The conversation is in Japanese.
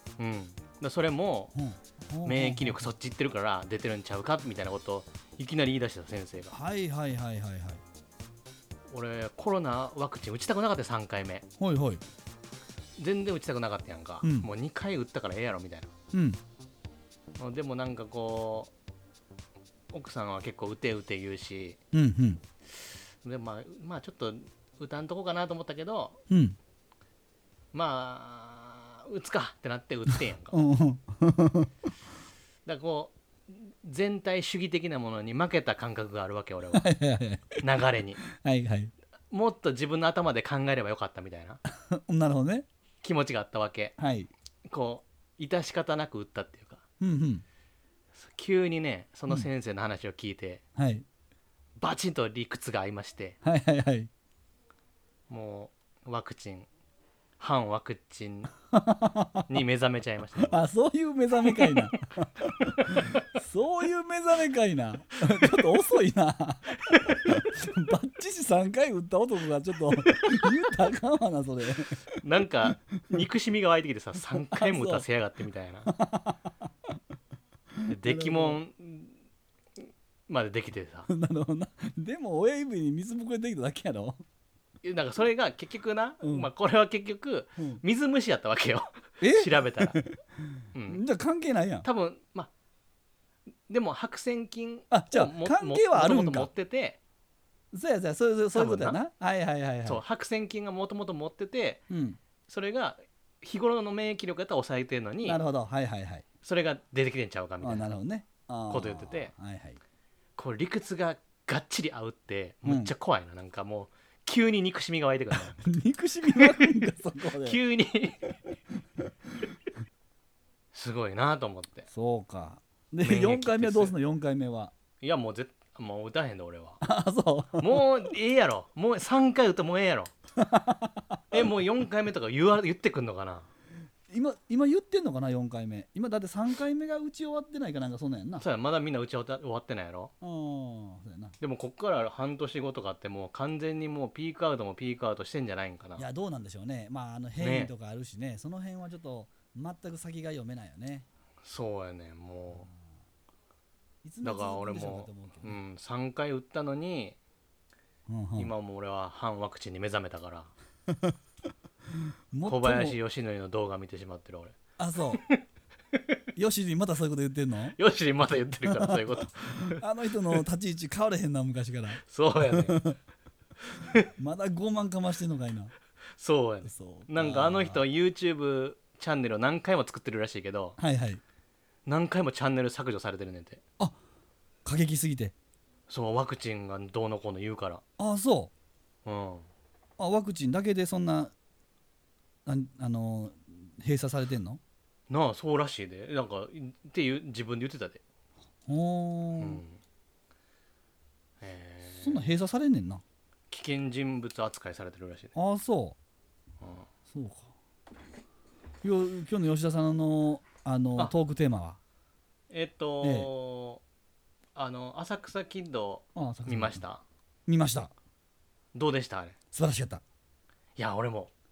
うん、だからそれもう、うんほん、免疫力ほそっち行ってるから出てるんちゃうかみたいなことをいきなり言い出した先生んがはいはいはいはいはい俺コロナワクチン打ちたくなかったよ3回目ほいほい全然打ちたくなかったやんか、うんもう2回打ったからええやろみたいなうんうんでもなんかこう奥さんは結構打て打て言うしうんうんで、まあ、まあちょっと打たんとこかなと思ったけどうんまあ打つかってなって打ってんやんかだかうんうんらこう全体主義的なものに負けた感覚があるわけ俺は流れにはいはい もっと自分の頭で考えればよかったみたいななるほどね気持ちがあったわけはいこう致し方なく打ったっていうかうんうん急にねその先生の話を聞いて、はいバチンと理屈が合いましてはいはいはいもうワクチン反ワクチンに目覚めちゃいましたねあそういう目覚めかい なそういう目覚めかいなちょっと遅いなバッチシ3回打った男がちょっと言うたらあかんわなそれなんか憎しみが湧いてきてさ3回も打たせやがってみた いなで出来もんまでできてさなるほどなでも親指に水ぶくれてきただけやろ、なんかそれが結局な、うんまあ、これは結局うん、水虫やったわけよえ調べた ら、うん、じゃあ関係ないやん多分まあでも白癬菌あじゃあも関係はあるんもとかもと持ってて、そうやそうやそういうそういうことやなはいはいはいはいそう白癬菌がもともと持っててうん、それが日頃の免疫力やったら抑えてるのになるほどはいはいはいそれが出てきてんちゃうかみたあいななるほどねここと言っててはいはいこう理屈ががっちり合うってうんむっちゃ怖いな、なんかもう急に憎しみが湧いて くるな憎しみがあるんかそこ で急にすごいなと思ってそうかで免疫4回目はどうすんの4回目はい やもう絶もう打たへんで俺はあそうもうええやろもう3回打ってもうええやろえもう4回目とか言わ言ってくんのかな今今言ってんのかな4回目今だって3回目が打ち終わってないかなんかそんなんやんなあそうやまだみんな打ち終わった終わってないやろあーそうやななんでもこっから半年後とかってもう完全にもうピークアウトもピークアウトしてんじゃないんかないやどうなんでしょうねまああの変異とかあるしねその辺はちょっと全く先が読めないよねそうやねんもいつまでだから続く俺んでしょうもかと思うけう、どうね、ん、3回打ったのにうんうん今もう俺は反ワクチンに目覚めたから最も小林義則の動画見てしまってる俺あそう よしにまたそういうこと言ってんのよしまた言ってるからそういうこと あの人の立ち位置変われへんな昔からそうやねんまだ傲慢かましてんのかいなそうやねんそうなんかあの人は YouTube チャンネルを何回も作ってるらしいけどはいはい何回もチャンネル削除されてるねんて過激すぎてそうワクチンがどうのこうの言うからああそううんあワクチンだけでそんなああのー閉鎖されてんのなあそうらしいでなんかっていう自分で言ってたでおー、うんえーそんなん閉鎖されんねんな危険人物扱いされてるらしいねああそうそうかよ今日の吉田さんのあのあトークテーマはえっと、あの浅草キッドああ見ました見ましたどうでしたあれ素晴らしかったいや俺も